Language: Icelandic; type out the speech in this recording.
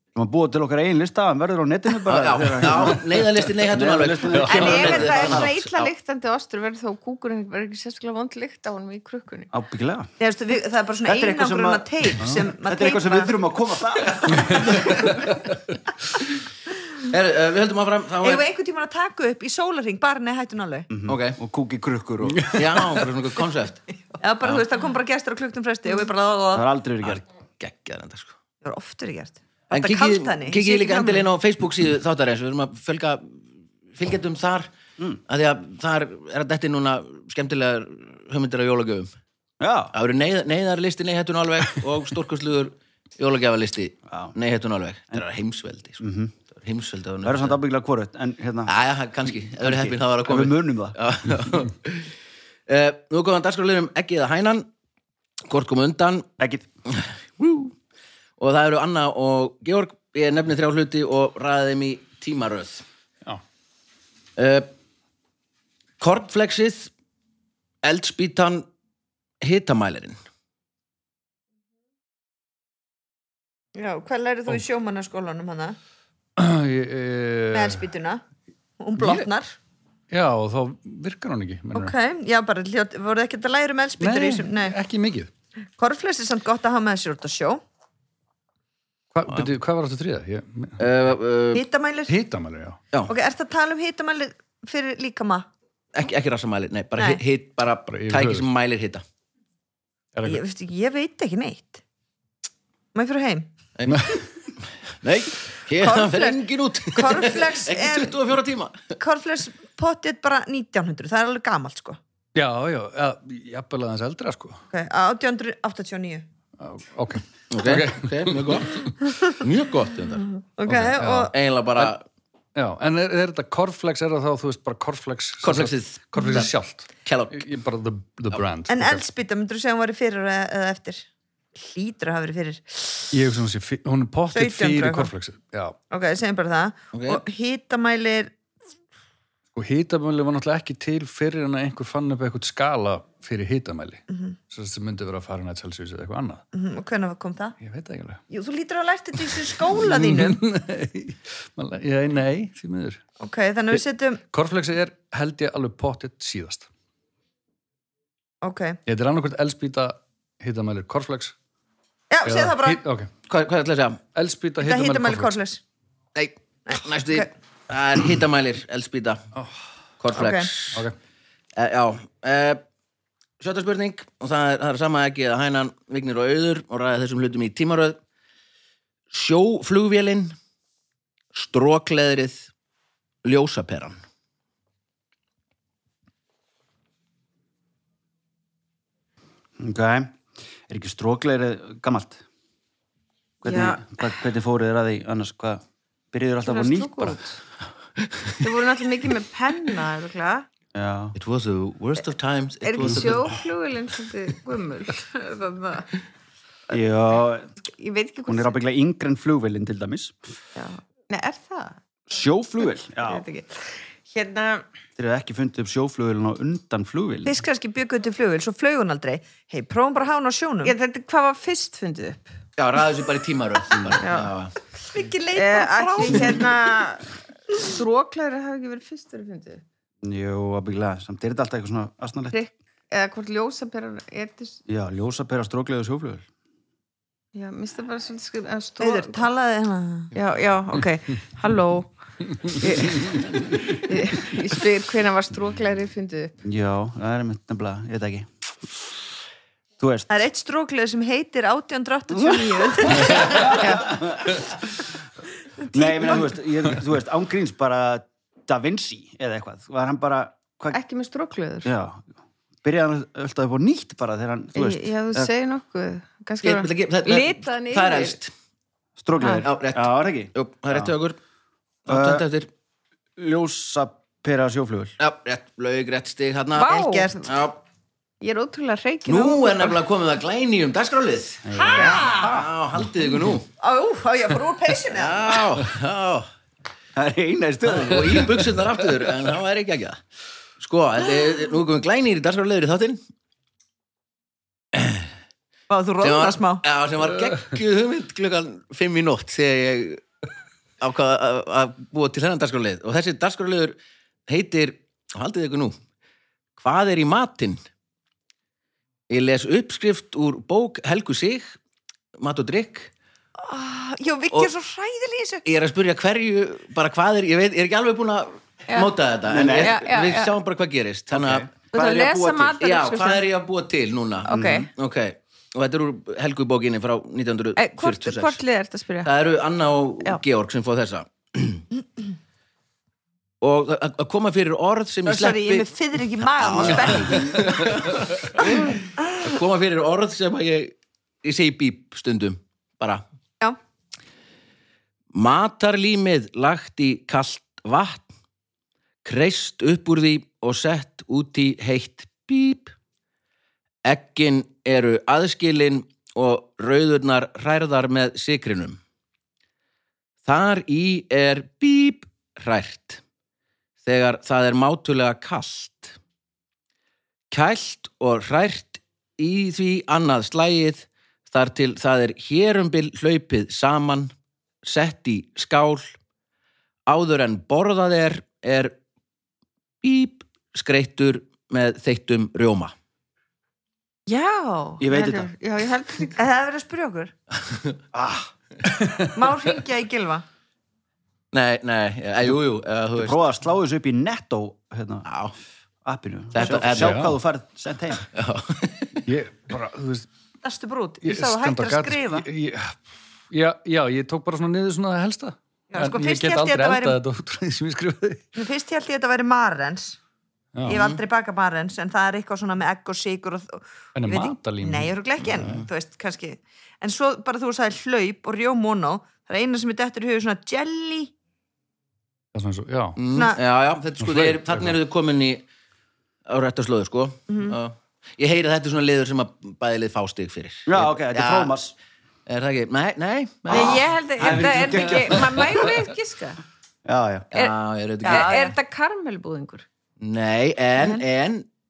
Maður búið til okkar eigin lista, hann verður á netinu bara. Já, já, neyðarlisti, nei, hættum alveg Neyðarlistin, nei, En Kemur á ef netið, þetta er annað svona hátt. illa Já. lyktandi ostur verður þá kúkurinn verður ekki sérstaklega vond lykt á honum í krukkunni Ábyggilega. Nei, veistu, við- Það er bara svona Þetta er eitthvað sem einangruna að- teip sem Þetta er eitthvað sem við teipar. þurfum að koma það. Er, uh, Við höldum áfram, þá Eigum er við einhvern tímann að taka upp í sólarring, bara neða hættun alveg. Mm. Ok, Og kúki krukkur og... já, bara svona einhver konsept Eða bara, þú veist, það kom bara gestur á kluktum fresti og við bara Það er aldrei verið Það gert. er geggjað enda sko Það er oft verið gert. En Þetta kalt kikið, henni. kikið líka endilegin á Facebook síðu þáttarins, við erum að fölga fylgjendum þar mm. að því að þar er að detti núna skemmtilegar hugmyndir af jólagjöfum Já. Það eru neyð, neyðarlisti neyhettun alveg og stórkustlugur jólagjöfalisti Já. neyhettun alveg, það er heimsveldi sko. mm -hmm. það er heimsveldi á Það verður samt ábyggilega hvorutt, en hérna... Æja, kannski, ef við erum heppin þá var það En komið Við munum það. Já. Eh, Nú komum dagskráleinum ekki eða hænan Kort kom undan Ekki. Woo. og það eru Anna og Georg ég nefni þrjá hluti og ræði þeim í tímaröð Já. uh, Kornflexið eldspýtan hitamælirinn Já, hvað lærið þú í sjómannaskólanum hana? Ég, Eh. Með ég, elspýtuna? Hún blotnar. já, og þá virkar hann ekki meinarðu? Ok, já, bara hljótt, voruð ekki að læra um elspýtur í þessum? Nei. ekki mikið Korfles er samt gott að hafa með sér út að sjó. Hva, byrju, Hvað var þetta þriða? Ég- uh, uh, Hítamælir. Hitamæli, já Ok, ert að tala um hítamælir fyrir líkama? ekki, ekki rassamælir, nei, bara, Nei. nei. Hit, bara Bara yfir tæki höfuð. sem mælir hita Er ég, eitthvað- veistu, ég veit ekki neitt maður fyrir heim Nei, hérna Cornflake- fer engin út Cornflakes Ekki er- 24 tíma Korfles pottið bara 1900 það er alveg gamalt sko Já, já, ja, jafnvel aðeins eldra sko okay, 1889 Já, Ok, Ok, ok, mjög gott Mjög gott þetta ok, Ok, já. og Eiginlega bara já, en er, er þetta korflex, er það þá, þú veist, bara korflex Cornflakesið. Korflexið sjálft Kellogg Ég- Ég bara the, the brand En Ok. eldspýta, myndur þú segja hún var fyrir eða, eða eftir? Hlýtur að hafa verið fyrir. Ég hugsa hún sé, fi- hún er pottir 1700 fyrir eitthvað. korflexið Já, Ok, segjum bara það. Ok. Og hýtamælir, og hitamæli var náttúrulega ekki til fyrir en að einhver fann upp eitthvað skala fyrir hitamæli mm Mhm. -hmm. svo þetta myndi vera að fara hann að Celsius eða eitthvað annað hm, og hvernig kom það? ég veit það ekki alveg Jú, þú lítur að lært þetta í þessu skóla þínum. nei, maður- já, nei, því miður Ok, þannig að við setjum, korflexi er held ég alveg pottitt síðast ok. þetta er annarkvæmt elspýta hitamælir korflex Já, segja það bara. hit, okay. Hvað, hvað ætlaði að segja? elspýta Það hitamælir hýtamælir korflex korsleis. Nei, næstu því ok. Það er hittamælir, eldspýta Oh. Korflex okay. e, Já e, Sjötta spurning og það er, það er sama ekki að hænan vignir og auður og ræða þessum hlutum í tímaröð Sjóflugvélin Strókleðrið Ljósaperan Ok, er ekki strókleiri gamalt? Hvernig, Já. hvað, hvernig fóruð þér að því annars? Hvað, byrjuður alltaf á Hvernig nýtt bara? Þau voru náttúrulega mikið með penna örugglega. Já, It was the worst of times it Er ekki was the- sjóflugilinn svolítið gummul? Þannig að Já ég veit ekki hvort... hún er ábygglega yngri en flugvélinn til dæmis. Já. Nei, er það? Sjóflugvél, Ég já. veit ekki. Hérna, Þeir eru ekki fundið upp sjóflugvélinn á undan flugvélinn. Þess kannski bygguð til flugil, svo flög hún aldrei. Hei, prófum bara að hafa hún á sjónum. ég, þetta, hvað var fyrst fundið upp? Já, ræða þessu bara í tímaröð bara. Já. Já. Eh, Mikið leita frá. Allir hérna, stróklæri hafi ekki verið fyrst verið fundið upp. Jú, ábygglega, samt er þetta alltaf eitthvað svona asnalegt. Prikk, eða hvort ljósaperan er þess... Já, ljósapera strókleiri og sjóflugvél. Já, mista bara svolítið skrif... eða stró- Heiður, talaði hérna. Já, já, ok. Halló. Ég, ég, ég spyr hvernig var stróklæri fundið upp. Já, það er mitt nefnilega, ég veit ekki. Þú veist, Það er eitt strókleð sem heitir 1889. nei, ég meina, þú veist, ég, þú veist, ángríns bara Da Vinci eða eitthvað. Var hann bara, hvað, Ekki með stróklæður. já, byrjaði hann alltaf upp á nýtt bara þegar hann, þú veist, Eh. Já, þú eða segir nokkuð. Ég- Kannski ég- ég- það- það- litaðan yfir. Það er elst strókleður. Já, rétt. Já, er það ekki? Jú, það er rétt hjá okkur Uh, Áttönda eftir Ljósapera sjóflugvél. Já, rétt, laug, rétt stig hérna Vá, Vel gert. Já, ég er ótrúlega reikin nú er nefnilega komið að glæni um dagskrálið Hæ? Já, haldið ykkur nú Á, á, ég fór úr peysunni. Já, já Það er eina í stöðum. og í buksunar aftur en það er ekki ekki það sko, þetta er- nú komum glænir í dagskrárleður í þáttinn Vá, þú sem róðna var, smá. já, sem var geggjuð hugmynd klukkan 5 í nótt þegar ég ákvað að- að búa til þennan dagskrárleð og þessi dagskrárleður heitir og haldið ykkur nú hvað er í matinn ég les uppskrift úr bók Helgu Sig mat og drikk Já, Viki er svo hræðileg í þessu. ég er að spurja hverju, bara hvað er ég veit, ég er ekki alveg búin að móta þetta en ég, Já, já, við já. sjáum bara hvað gerist þannig að Þú ætlar að lesa Já, matar hvað er ég að búa til núna? Ok. Mm, ok, og þetta er úr helgubókinni frá Eh, Hvort, 1946. hvort lið er þetta að spyrja? Það eru Anna og Já. Georg sem fóð þessa. og að að koma fyrir orð sem ég Sorry, ég sleppi, er með fyrir ekki maður og spenningi. að koma fyrir orð sem að ég, ég segi bíp stundum, bara. Já, Matarlímið lagt í kalt vatn, kreist upp úr því og sett út í heitt bíp. Ekkin eru aðskilin og rauðurnar hrærðar með sikrinum. Þar í er bíp hrært þegar það er mátulega kalt. Kælt og hrært í því annað slægið þar til það er hérumbil hlaupið saman sett í skál áður en borðað er er bíp skreittur með þeittum rjóma Já. Ég veit held þetta. Já, ég held þetta. En það er verið að spyrja okkur. Ah. Má ringja í gilva. Nei, nei, e, jú, jú, e, þú veist Prófa að slá þessu upp í netto, hérna, Já, appinu. Þetta sjá, er- sjá já. hvað þú farið sent heim. Ég bara, þú veist, Dastu brút, ég ég sá að hættir að skrifa ég, ég, já, já, ég tók bara svona niður svona það helsta Já, En sko, ég fyrst hélt get ég aldrei þetta eldað væri- þetta út frá því sem ég skrifaði Nú, Fyrst held ég að þetta væri marrens Já. Ég hef aldrei bakað marrens En það er eitthvað svona með egg og sigur og, og, En er ég veit ekki- matarlín? Nei, ég eru ekki en þú veist, kannski En svo bara þú sagði hlaup og rjómono Það er eina sem er dettur í hugur svona jelly Það er svona svo, já, Mm, Na- já, já, þetta sko, Svona þeir, fleiri, þannig eru þau komin í á réttar slóðu, sko Mhm. Já. Ég heyri að þetta er svona liður sem að bæði lið fá stig fyrir Já, Ég- ok, þetta er frómas. Er það ekki? Nei, nei, nei. Nei, ég held að, er það er það er ekki, maður mægur ekki giska. Já, já. Já, ég er þetta Er, ekki er þetta karmelbúðingur? Nei, en, en,